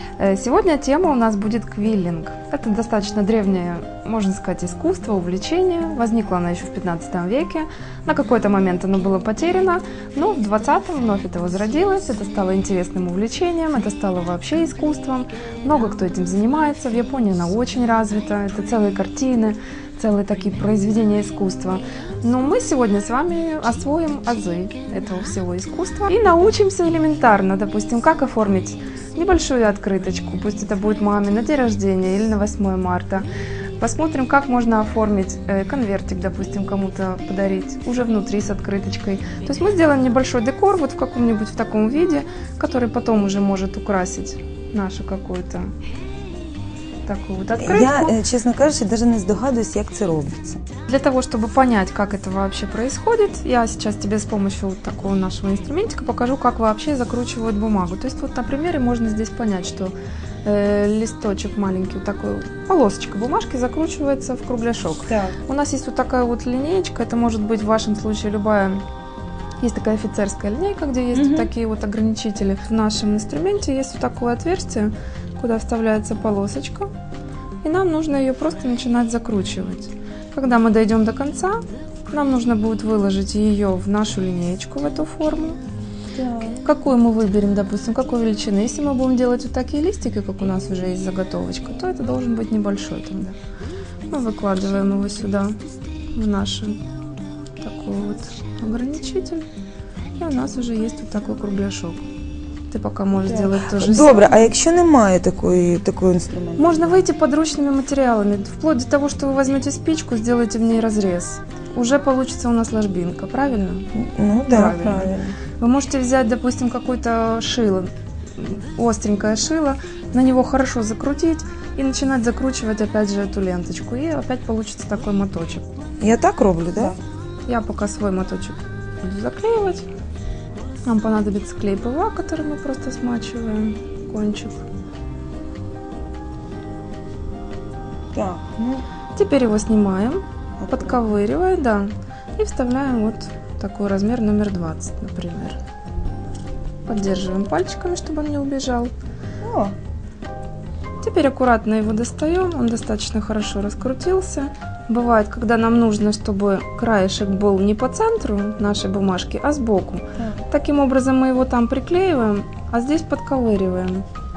Э, Сегодня тема у нас будет квиллинг. Это достаточно древнее, можно сказать, искусство, увлечение. Возникло оно еще в 15 веке. На какой-то момент оно было потеряно, но в 20-м вновь это возродилось. Это стало интересным увлечением, это стало вообще искусством. Много кто этим занимается. В Японии оно очень развито. Это целые картины, целые такие произведения искусства. Но мы сегодня с вами освоим азы этого всего искусства и научимся элементарно, допустим, как оформить небольшую открыточку, пусть это будет маме на день рождения или на 8 марта. Посмотрим, как можно оформить э, конвертик, допустим, кому-то подарить уже внутри с открыточкой. То есть мы сделаем небольшой декор вот в каком-нибудь в таком виде, который потом уже может украсить нашу какую-то такую вот открытку. Я, е, чесно кажучи, навіть не здогадуюсь, як це робиться. Для того, чтобы понять, как это вообще происходит, я сейчас тебе с помощью вот такого нашего инструментика покажу, как вообще закручивают бумагу. То есть вот на примере можно здесь понять, что э, листочек маленький, вот такой полосочка бумажки закручивается в кругляшок. Так. У нас есть вот такая вот линеечка, это может быть в вашем случае любая есть такая офицерская линейка, где есть Мгм. вот такие вот ограничители. В нашем инструменте есть вот такое отверстие, куда вставляется полосочка, и нам нужно ее просто начинать закручивать. Когда мы дойдем до конца, нам нужно будет выложить ее в нашу линеечку, в эту форму. Какую мы выберем, допустим, какой величины. Если мы будем делать вот такие листики, как у нас уже есть заготовочка, то это должен быть небольшой тогда. Мы выкладываем его сюда, в наш такой вот ограничитель. и у нас уже есть вот такой кругляшок. Ти поки можеш зробити те ж саме. Добре, а якщо немає такой такой инструмент. Можно выйти подручными материалами. Вплоть до того, що вы візьмете спичку, зробите в ней разрез. Уже получится у нас ложбинка, правильно? Ну да, правильно. правильно. Вы можете взять, допустим, какой-то шило, остренькое шило, на него хорошо закрутить и начинать закручивать опять же эту ленточку. И опять получится такой моточек. Я так роблю, да? да. Я пока свой моточек буду заклеивать. Нам понадобится клей ПВА, который мы просто смачиваем кончик. Так. Ну, Теперь его снимаем, подковыривая, да, и вставляем вот такой размер номер 20, например. Поддерживаем пальчиками, чтобы он не убежал. О, Теперь аккуратно его достаем, он достаточно хорошо раскрутился. Бывает, когда нам нужно, чтобы краешек был не по центру нашей бумажки, а сбоку. так. Таким образом мы его там приклеиваем, а здесь подковыриваем.